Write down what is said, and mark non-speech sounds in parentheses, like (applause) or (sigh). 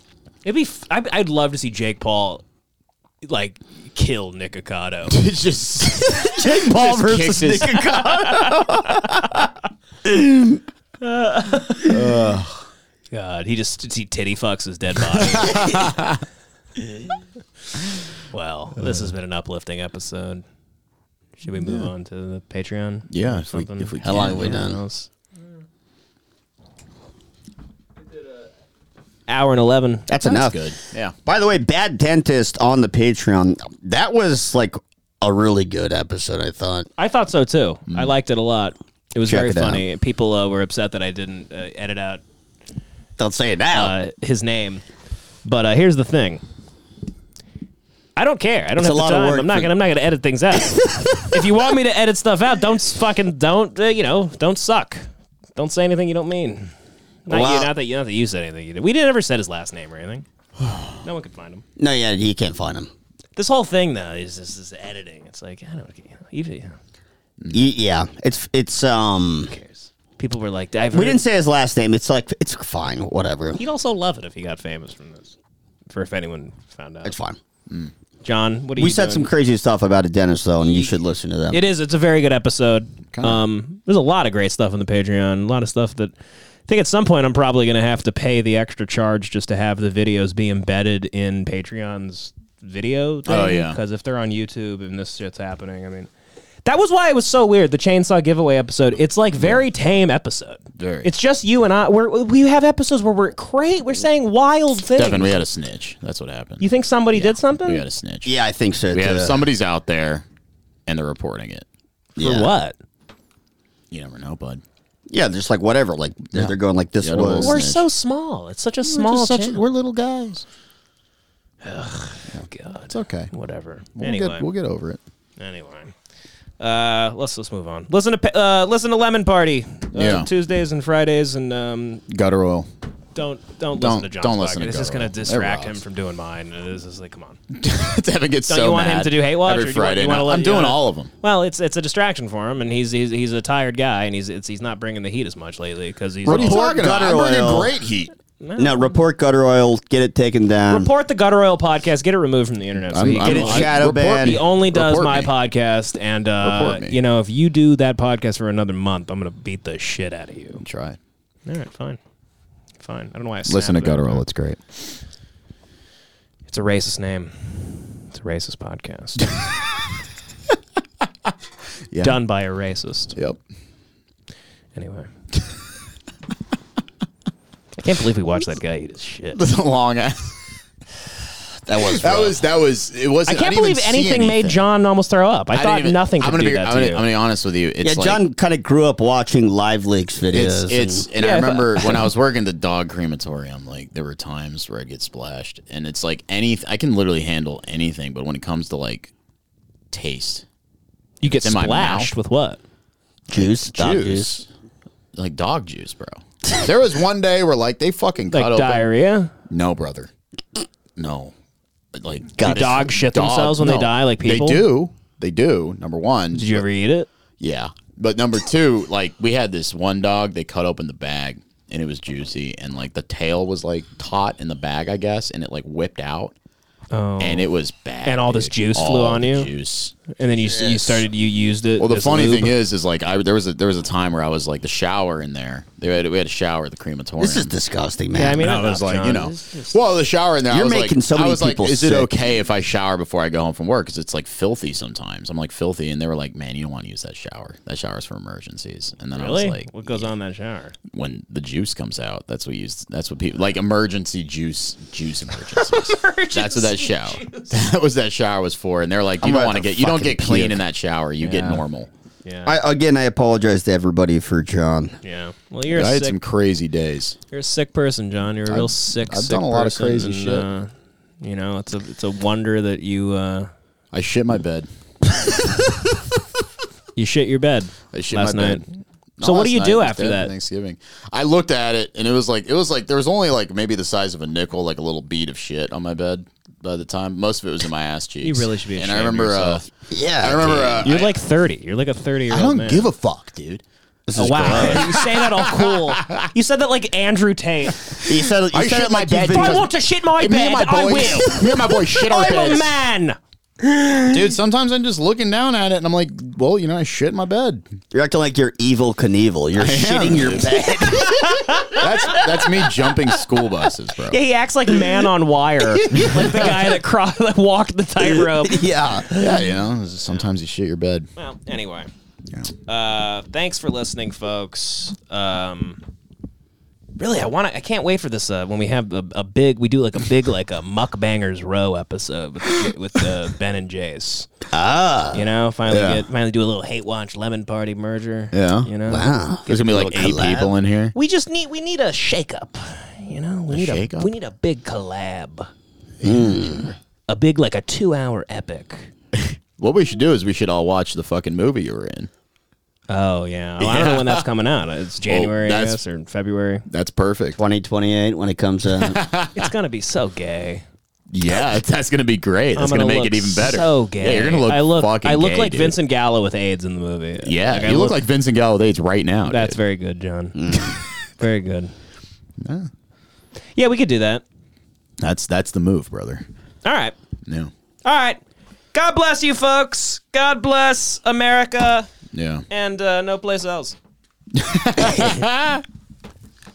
It'd be, f- I'd, I'd love to see Jake Paul like kill Nick (laughs) Ocado. it's just Jake Paul Just versus kicks his- Nick (laughs) Ocado. Uh, God, he just he titty fucks his dead body. (laughs) well, this has been an uplifting episode. Should we move Yeah. on to the Patreon? Yeah, or if we- something? if we How can, long have we yeah. done? Else? Hour and eleven. That's, enough. good. Yeah. By the way, Bad Dentist on the Patreon. That was like a really good episode. I thought. I thought so too. Mm. I liked it a lot. It was Check very it funny. People uh, were upset that I didn't uh, edit out. Don't say it now. Uh, his name, but uh, here's the thing. I don't care. I don't It's have a the lot of time. work I'm not for- gonna. I'm not gonna edit things out. if you want me to edit stuff out, don't s- fucking don't. Uh, you know, don't suck. Don't say anything you don't mean. Not Well- you. Not that you. Not that you said anything. You did. We didn't ever said his last name or anything. No one could find him. No, yeah, you can't find him. This whole thing though is this is editing. It's like I don't. You know, even, Mm. Y- yeah, it's it's um. People were like, we didn't say his last name. It's like it's fine, whatever. He'd also love it if he got famous from this. For if anyone found out, it's fine. John, what do you? we said doing? some crazy stuff about a dentist though, and you should listen to that. It is. It's a very good episode. Um, there's a lot of great stuff on the Patreon. A lot of stuff that I think at some point I'm probably going to have to pay the extra charge just to have the videos be embedded in Patreon's video. Thing, Oh, yeah. Because if they're on YouTube and this shit's happening, I mean, that was why it was so weird. The chainsaw giveaway episode. It's like very tame episode. Very. It's just you and I. We're, we have episodes where we're crazy. We're saying wild things. Devin, we had a snitch. That's what happened. You think somebody did something? We had a snitch. Yeah, I think so. We too. have somebody's out there, and they're reporting it. For Yeah. what? You never know, bud. Yeah, just like whatever. Like they're- they're going like this Yeah, was. We're so small. It's such a We're just small. such- channel. we're little guys. God. It's okay. Whatever. We'll anyway, get we'll get over it. Anyway, uh, let's let's move on. Listen to pa- uh, listen to Lemon Party. Uh, Yeah. Tuesdays and Fridays, and um, Gutter oil. don't Don't- don't listen to John's don't listen podcast. to It's just Guttural. gonna It (laughs) distract him rocks. from doing mine. Uh, This is like, come on. (laughs) Devin gets don't so you want him mad to do hate watch every or do you want- Friday you wanna night. let- I'm you doing wanna- all of them. Well, it's it's a distraction for him, and he's he's, he's a tired guy, and he's it's, he's not bringing the heat as much lately because he's Report all- gutter oil. No. report gutter oil. Get it taken down. Report the Gutter Oil podcast. Get it removed from the internet. I'm- you I'm- get it I'm- shadow report- banned. He only does Report my me. podcast, and uh, Report me. you know if you do that podcast for another month, I'm gonna beat the shit out of you. Try. All right, fine, fine. I don't know why I Listen to snapped at it. Guttural. It's great. It's a racist name. It's a racist podcast. (laughs) Yeah. Done by a racist. Yep. Anyway. I can't believe we watched that guy eat his (laughs) shit. That's a long ass. That was (laughs) that was that was it was. I can't believe anything, made John almost throw up. I, I thought didn't even- nothing I'm could gonna do be- that I'm to gonna- you. I'm gonna be honest with you. It's yeah, like- John kind of grew up watching Live Leaks videos. It's it's and I Yeah, remember (laughs) but- when I was working the dog crematorium, like there were times where I get splashed, and it's like any I can literally handle anything, but when it comes to like taste, You get It's in my splashed mouth. with what? Juice, dog like dog juice, bro. there was one day where like they fucking Like cut open- diarrhea? No, brother, no. Like Do dogs shit themselves when they die like people? They do. They do. Number one. Did you ever eat it? Yeah. But number two, like we had this one dog, they cut open the bag and it was juicy and like the tail was like taut in the bag, I guess, and it like whipped out. Oh. And it was bad. And all this dude. juice All flew on the you. Juice. And then you s- you started you used it. Well, the as funny lube? thing is, is like I there was a there was a time where I was like the shower in there. They had, we had a shower at the crematorium. This is disgusting, man. Yeah, I mean, Enough, I was like, John. you know, well, the shower in there. I You're was like- making so I many was like, people Is it sick. okay if I shower before I go home from work? Because it's like filthy sometimes. I'm like filthy, and they were like, man, you don't want to use that shower. That shower's for emergencies. And then I really was like, what goes on in that shower? when the juice comes out, that's what used. That's what people like emergency juice, juice (laughs) emergencies. that's what that shower. (laughs) That was that shower was for. And they're like, you I'm don't about want to to get you don't fucking get clean puke. in that shower. You get Yeah. normal. I, again, I apologize to everybody for John. Yeah. Well, you're a I had sick- some crazy days. You're a sick person, John. You're a real I've- sick. I've sick done a lot of person, crazy and, shit. Uh, you know, it's a it's a wonder that you. Uh, I shit my bed. (laughs) you shit your bed. I shit last my night. bed. So Not what last do you night, do it was after dead that? Thanksgiving? I looked at it and it was like it was like there was only like maybe the size of a nickel, like a little bead of shit on my bed. By the time most of it was in my ass cheeks. (laughs) You really should be And ashamed I remember, of yourself. uh, I remember. Uh, You're I- like 30. You're like a 30 year old. I don't man. give a fuck, dude. Oh, is wow, gross. (laughs) you say that all cool. You said that like Andrew Tate. You said, you I said shit it like my you've bed. been If I to- want to shit my Me bed, and my I boys- (laughs) will. me and my boys shit our (laughs) I'm beds. a man. Dude, sometimes I'm just looking down at it and I'm like, well, you know, I shit in my bed. You're acting like you're evil Knievel. You're shitting your bed. that's that's me jumping school buses, bro. (laughs) Yeah, he acts like (laughs) man on wire, like the guy that cro- (laughs) that walked the tightrope. yeah, (laughs) yeah, you know, sometimes you shit your bed. Well, anyway. Uh, thanks for listening, folks. Um, really, I want to. I can't wait for this uh, when we have a, a big. We do like a big (laughs) like a muckbangers row episode with the, with uh, Ben and Jace. Ah, you know, finally Yeah. get finally do a little hate watch lemon party merger. Yeah. you know, Wow. There's gonna be like Get a eight little collab. people in here. We just need we need a shake up. You know, we A need shake-up? a we need a big collab, Hmm. a big like a two hour epic. (laughs) What we should do is we should all watch the fucking movie you were in. Oh yeah, Well, I don't know (laughs) when that's coming out. It's January, I guess, or February. That's perfect. 2028 when it comes out. it's gonna be so gay. (laughs) Yeah, that's gonna be great. That's I'm gonna, make look it even better. So gay. Yeah, you're gonna look. I look. fucking I look gay, like dude. Vincent Gallo with AIDS in the movie. Yeah, I you look, like Vincent Gallo with AIDS right now. Hmm. That's very good, John. (laughs) very good. Yeah, we could do that. That's that's the move, brother. All right. No. All right. God bless you, folks. God bless America Yeah. and uh, no (laughs) place else. (laughs) Are